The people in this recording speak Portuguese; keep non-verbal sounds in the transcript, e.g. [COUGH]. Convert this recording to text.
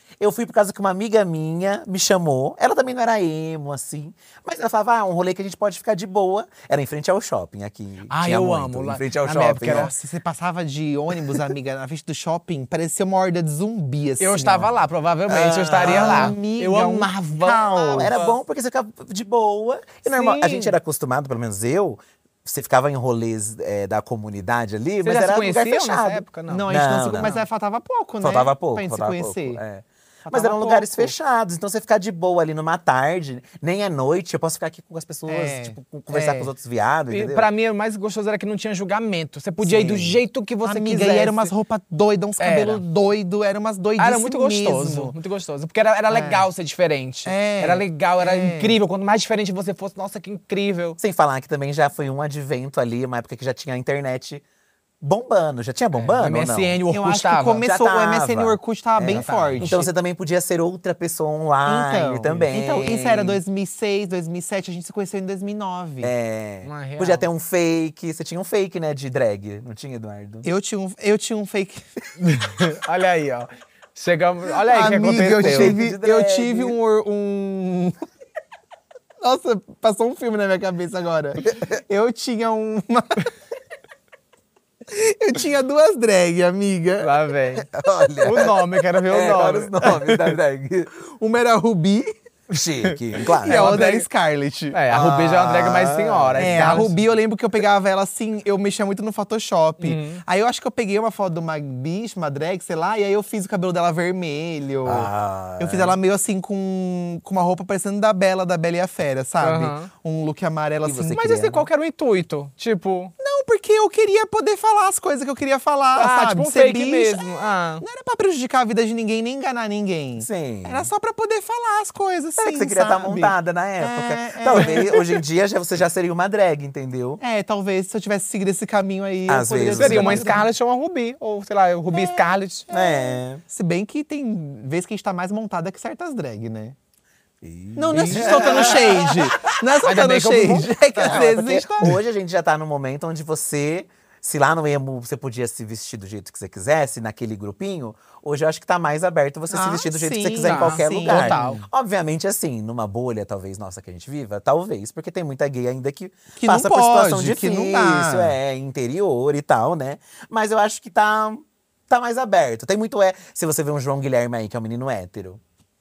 Eu fui por causa que uma amiga minha me chamou. Ela também não era emo, assim. Mas ela falava, ah, um rolê que a gente pode ficar de boa. Era em frente ao shopping aqui. Ah, Tinha eu muito, amo lá. Em frente ao Na minha shopping. época era assim, né? Nossa, você passava de ônibus, amiga, na frente do shopping, parecia uma horda de zumbi, assim. Eu estava ó. lá, provavelmente. eu estaria lá. amiga, eu um amava. caos. Ah, Era bom porque você ficava de boa. E normal, a Sim. gente era acostumado, pelo menos eu, você ficava em rolês é, da comunidade ali, Vocês mas já se era lugar conheciam nessa fechado. época? Não. Não, a gente não, Não, se conhe- não, Mas não. é, faltava pouco, né? Faltava pouco, Pra gente se faltava pouco, conhecer. é. Mas Faltava eram lugares pouco. fechados, então você ficar de boa ali numa tarde, nem à noite, eu posso ficar aqui com as pessoas, É, tipo, com- conversar é. com os outros viados, E entendeu? pra mim, o mais gostoso era que não tinha julgamento. Você podia ir do jeito que você Amiga, quisesse. Ah, e era umas roupas doidas, uns Era. cabelos doidos, era umas doidices Ah, Era muito gostoso, mesmo. muito gostoso. Porque era, era legal ser diferente. É. Era legal, era É. incrível. Quanto mais diferente você fosse, nossa, que incrível. Sem falar que também já foi um advento ali, uma época que já tinha a internet bombando. Já tinha bombando É, O ou não? MSN, o Eu Orkut acho que tava. começou, Já o MSN e o tava. Orkut tava É, bem já tava. forte. Então você também podia ser outra pessoa online também. Então, isso era 2006, 2007, a gente se conheceu em 2009. É. Uma real. Podia ter um fake. Você tinha um fake, né, de drag, não tinha, Eduardo? Eu tinha um, eu tinha um [LAUGHS] fake. Olha aí, ó. Chegamos. Olha aí É, o que Amiga, aconteceu. eu tive, De eu drag. tive um, or- um. [LAUGHS] Nossa, passou um filme na minha cabeça agora. Eu tinha uma. [LAUGHS] eu tinha duas drag, amiga. Lá vem. [LAUGHS] Olha. O nome, eu quero É, ver o agora nome. os nomes da [LAUGHS] drag. Uma era a Rubi Chique, claro. e a outra drag- era Scarlett. Ah, É, a Rubi já é uma drag mais senhora. É, a Rubi, eu lembro que eu pegava ela assim, eu mexia muito no Photoshop. Aí eu acho que eu peguei uma foto de uma bicha, uma drag, sei lá, e aí eu fiz o cabelo dela vermelho. Ah. Eu fiz ela meio assim com, com uma roupa parecendo da Bela, da Bela e a Fera, sabe? Aham. Um look amarelo assim. você Mas Mas queria, assim, né? qual que era o intuito? Tipo. não, porque eu queria poder falar as coisas que eu queria falar, Ah, sabe? tipo um Ser fake bicha. é. mesmo. Ah. Não era pra prejudicar a vida de ninguém, nem enganar ninguém. Sim. Era só pra poder falar as coisas, É sim, que você queria estar sabe? montada na época. É, é. Talvez hoje em dia já- você já seria uma drag, entendeu? É, talvez se eu tivesse seguido esse caminho aí, Às eu poderia vezes, ter Seria uma sido- Scarlett ou uma Rubi. Ou, sei lá, Rubi Scarlett. É. Se bem que tem vezes que a gente tá mais montada que certas drag, né? Ih. Não, não é soltando shade. Não é bem soltando que eu me shade. É que às Não, vezes a porque gente tá. Hoje a gente já tá num momento onde você, se lá no emo você podia se vestir do jeito que você quisesse, naquele grupinho, hoje eu acho que tá mais aberto você Ah, se vestir do jeito que você sim, quiser ah, em qualquer sim. lugar. Total. Obviamente, assim, numa bolha, talvez, nossa, que a gente viva, talvez, porque tem muita gay ainda que, Que não passa por situação pode, que difícil, não dá. é, interior e tal, né? Mas eu acho que tá, tá mais aberto. Tem muito é. Se você vê um João Guilherme aí, que é um menino hétero,